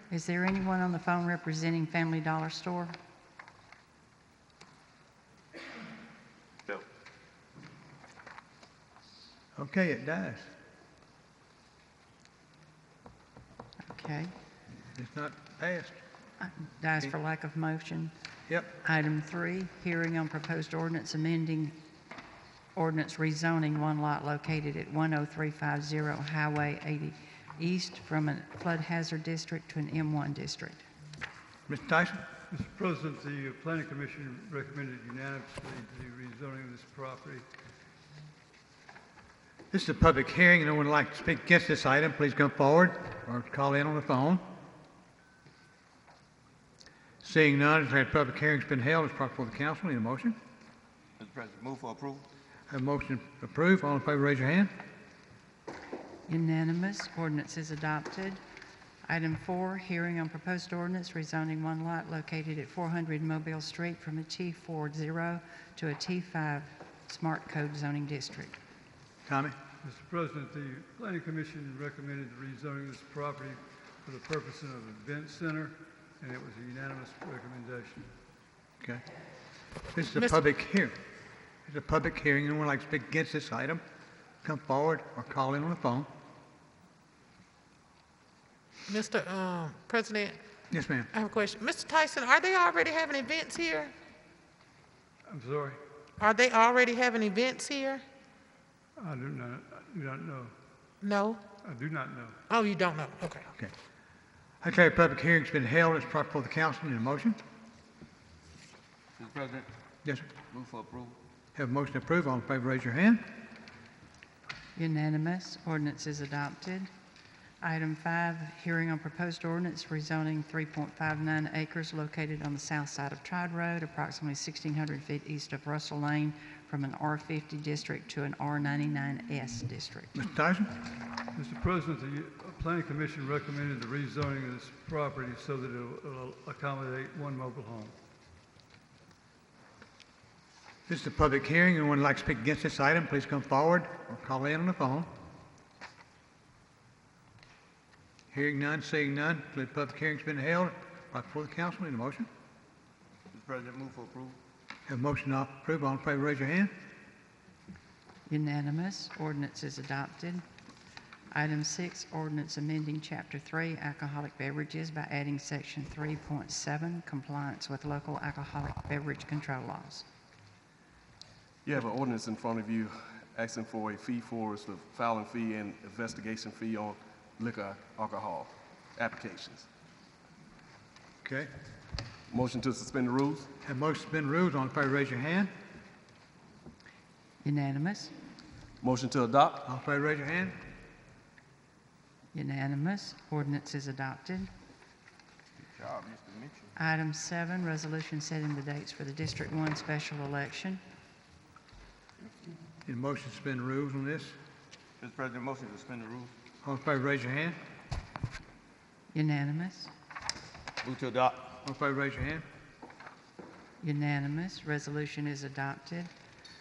Is there anyone on the phone representing Family Dollar Store? No. Okay, it dies. Okay. It's not passed. Dies for lack of motion. Yep, Item three, hearing on proposed ordinance amending ordinance rezoning one lot located at 10350 Highway 80 East from a flood hazard district to an M1 district. Mr. Tyson? Mr. President, the planning commission recommended unanimously the rezoning of this property. This is a public hearing. No one would like to speak against this item, please come forward or call in on the phone. Seeing none, declare the public hearing's been held. It's proper for the council. Need a motion? Mr. President, move for approval. Have a motion approved. All in favor, raise your hand. Unanimous, ordinance is adopted. Item four, hearing on proposed ordinance rezoning one lot located at 400 Mobile Street from a T40 to a T5 Smart Code zoning district. Tommy? Mr. President, the planning commission recommended the rezoning of this property for the purpose of an event center, and it was a unanimous recommendation. Okay. This is a public hearing. It's a public hearing. Anyone would like to speak against this item, come forward or call in on the phone. Mr. um, President, Yes, ma'am. I have a question. Mr. Tyson, are they already having events here? I'm sorry, Are they already having events here? I do not, I do not know. No? I do not know. Oh, you don't know? Okay. Okay. I declare the public hearing's been held. It's proper for the council. Need a motion? Mr. President, Yes, sir. move for approval. Have a motion approved. All in favor, raise your hand. Unanimous, ordinance is adopted. Item five, hearing on proposed ordinance rezoning 3.59 acres located on the south side of Tride Road, approximately 1,600 feet east of Russell Lane, from an R50 district to an R99S district. Mr. Tyson? Mr. President, the uh, planning commission recommended the rezoning of this property so that it will accommodate one mobile home. This is a public hearing. Anyone would like to speak against this item, please come forward or call in on the phone. Hearing none, seeing none, declare the public hearing's been held. Proper for the council. Need a motion? Mr. President, move for approval. Have a motion to approve. All in favor, raise your hand. Unanimous, ordinance is adopted. Item six, ordinance amending Chapter 3 alcoholic beverages by adding Section 3.7 compliance with local alcoholic beverage control laws. You have an ordinance in front of you asking for a fee for us with filing fee and investigation fee on liquor alcohol applications. Okay. Motion to suspend the rules? Have a motion to suspend rules. All in favor, raise your hand. Unanimous, Motion to adopt? All in favor, raise your hand. Unanimous. Ordinance is adopted. Good job, Mr. Mitchell. Item seven, resolution setting the dates for the District One special election. Need a motion to suspend rules on this. Mr. President, motion to suspend the rules. All in favor, raise your hand. Unanimous. Move to adopt. All in favor, raise your hand. Unanimous. Resolution is adopted.